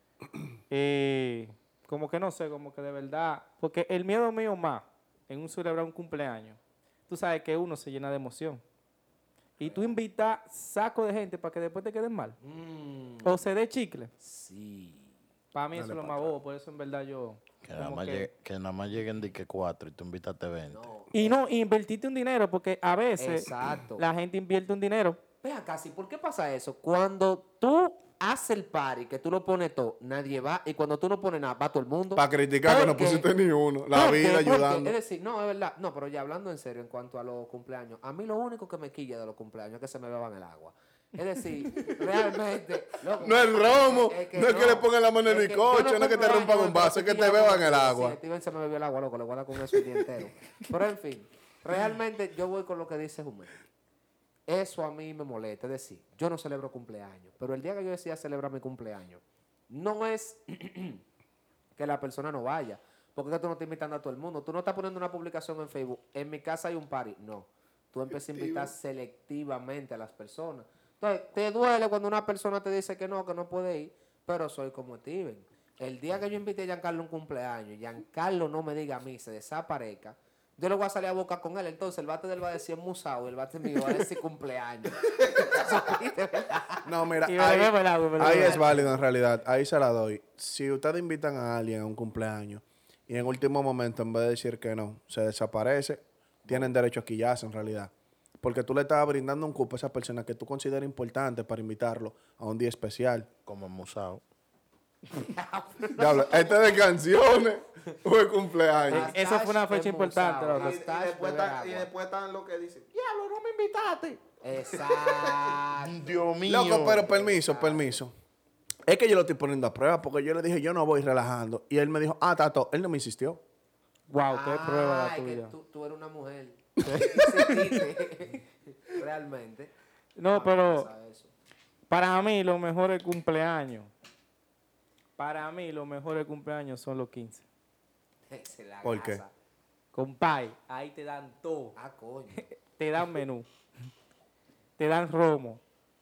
Eh, como que no sé, como que de verdad, porque el miedo mío más en un celebrar un cumpleaños, tú sabes que uno se llena de emoción. Y tú invitas saco de gente para que después te queden mal. Mm. O se dé chicle. Sí. Para mí eso es lo más bobo, por eso en verdad yo... Que nada, como más que- llegue- que nada más lleguen de que cuatro y tú invitaste 20. No. Y no, y invertiste un dinero, porque a veces Exacto. la gente invierte un dinero. Ve acá, sí, ¿por qué pasa eso? Cuando tú haces el party, que tú lo pones todo, nadie va. Y cuando tú no pones nada, va todo el mundo. Para criticar que no Porque- pusiste ni uno. La Porque- vida porque, ayudando. Es decir, no, es verdad. No, pero ya hablando en serio en cuanto a los cumpleaños, a mí lo único que me quilla de los cumpleaños es que se me beban el agua. Es decir, realmente. loco, No es romo, no es que le ponga pongan la mano en el coche, no es que te rompan un vaso, es que te beban el agua. Sí, Steven se me bebió el agua, loco, le voy a dar con eso el día entero. Pero en fin, realmente yo voy con lo que dice Jumé. Eso a mí me molesta. Es decir, yo no celebro cumpleaños, pero el día que yo decía celebrar mi cumpleaños, no es que la persona no vaya. Porque es que tú no estás invitando a todo el mundo. Tú no estás poniendo una publicación en Facebook. En mi casa hay un party. No. Tú empiezas a invitar selectivamente a las personas. Entonces, te duele cuando una persona te dice que no, que no puede ir, pero soy como Steven. El día que yo invité a Giancarlo a un cumpleaños, Giancarlo no me diga a mí, se desaparezca. Yo le voy a salir a boca con él. Entonces, el bate del va a decir musao y el bate mío va a decir cumpleaños. No, mira, Y ahí- bebemos el agua, bebemos ahí el es agua. válido en realidad. Ahí se la doy. Si ustedes invitan a alguien a un cumpleaños y en último momento, en vez de decir que no, se desaparece, tienen derecho a quillarse en realidad. Porque tú le estabas brindando un cupo a esa persona que tú consideras importante para invitarlo a un día especial. Como en Musao. Diablo, este es de canciones o de cumpleaños. Ah, Eso fue una Hashtag fecha importante, Y, embolsado. loco. y Hashtag después beber están, y agua. después están los que dicen, diablo, no me invitaste. Exacto. Dios mío. Loco, pero pues, permiso, permiso. Es que yo lo estoy poniendo a prueba porque yo le dije, yo no voy relajando. Y él me dijo, ah, Tato, él no me insistió. Wow, qué prueba Ah, la Ay, Ah, que tuya. tú, tú eres una mujer. Insististe. Realmente. No, Ah, pero pasa eso. para mí los mejores cumpleaños, para mí los mejores cumpleaños son los 15. Eh, Se la ¿Por qué? gasa. Compay, ahí te dan todo. Ah, coño. Te dan menú, te dan romo,